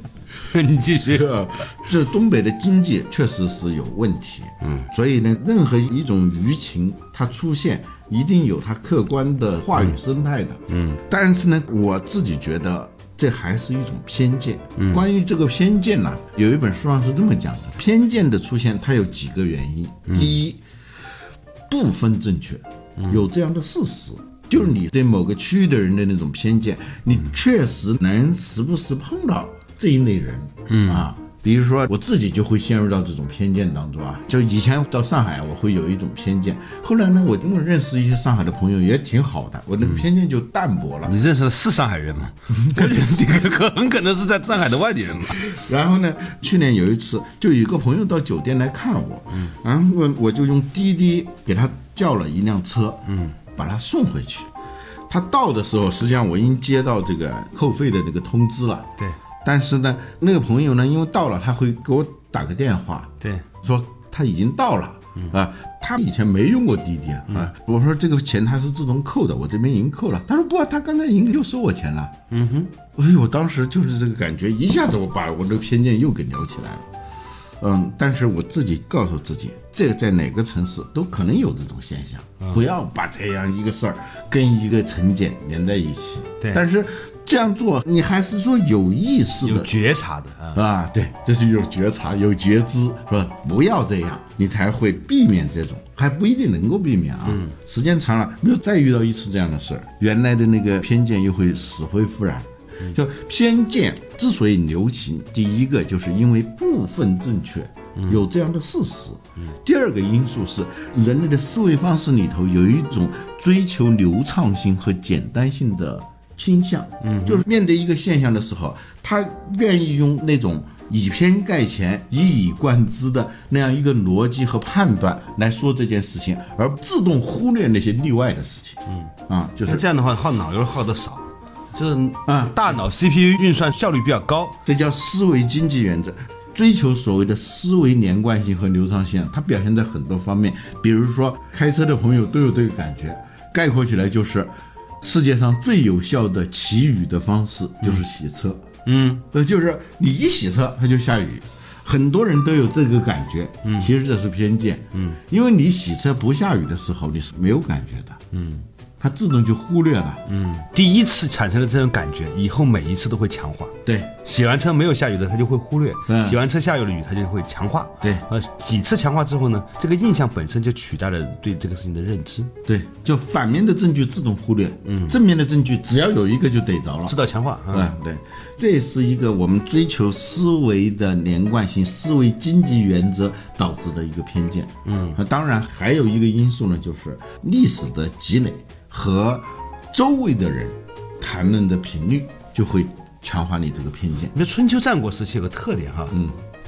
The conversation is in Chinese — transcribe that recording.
你继续。这这东北的经济确实是有问题，嗯，所以呢，任何一种舆情它出现，一定有它客观的话语生态的，嗯，但是呢，我自己觉得。这还是一种偏见。关于这个偏见呢、有一本书上是这么讲的：偏见的出现，它有几个原因。第一，部分正确，有这样的事实，就是你对某个区域的人的那种偏见，你确实能时不时碰到这一类人，嗯啊。比如说，我自己就会陷入到这种偏见当中啊。就以前到上海，我会有一种偏见。后来呢，我因为认识一些上海的朋友，也挺好的，我那个偏见就淡薄了。你认识的是上海人吗？我觉得你可很可能是在上海的外地人嘛。然后呢，去年有一次，就有一个朋友到酒店来看我，嗯，然后我就用滴滴给他叫了一辆车，嗯，把他送回去。他到的时候，实际上我已经接到这个扣费的这个通知了，对但是呢，那个朋友呢，因为到了，他会给我打个电话，对，说他已经到了，啊，他以前没用过滴滴啊。我说这个钱他是自动扣的，我这边已经扣了。他说不啊，他刚才已经又收我钱了。嗯哼，哎呦，我当时就是这个感觉，一下子我把我这个偏见又给撩起来了。嗯，但是我自己告诉自己，这在哪个城市都可能有这种现象，不要把这样一个事儿跟一个成见连在一起。对但是这样做，你还是说有意识有的觉察的啊。啊，对，这是有觉察、有觉知，是吧？不要这样，你才会避免这种，还不一定能够避免啊。时间长了，没有再遇到一次这样的事儿，原来的那个偏见又会死灰复燃。就偏见之所以流行，第一个就是因为部分正确。有这样的事实。第二个因素是人类的思维方式里头有一种追求流畅性和简单性的倾向，嗯，就是面对一个现象的时候，他愿意用那种以偏概全、一以贯之的那样一个逻辑和判断来说这件事情，而自动忽略那些例外的事情，嗯，啊，就是那这样的话耗脑油耗的少，就是啊大脑 CPU 运算效率比较高。这叫思维经济原则，追求所谓的思维连贯性和流畅性，它表现在很多方面，比如说开车的朋友都有这个感觉，概括起来就是，世界上最有效的祈雨的方式就是洗车，嗯，呃，就是你一洗车它就下雨。很多人都有这个感觉，嗯，其实这是偏见，嗯，因为你洗车不下雨的时候，你是没有感觉的，嗯，它自动就忽略了，嗯，第一次产生了这种感觉，以后每一次都会强化。对，洗完车没有下雨的，它就会忽略；嗯洗完车下雨了雨，它就会强化。对呃，几次强化之后呢，这个印象本身就取代了对这个事情的认知，对，就反面的证据自动忽略，嗯，正面的证据只要有一个就逮着了知。道强化啊。嗯，对，这也是一个我们追求思维的连贯性、思维经济原则导致的一个偏见。嗯，那当然还有一个因素呢，就是历史的积累和周围的人谈论的频率就会强化你这个偏见。你说春秋战国时期有个特点哈，嗯，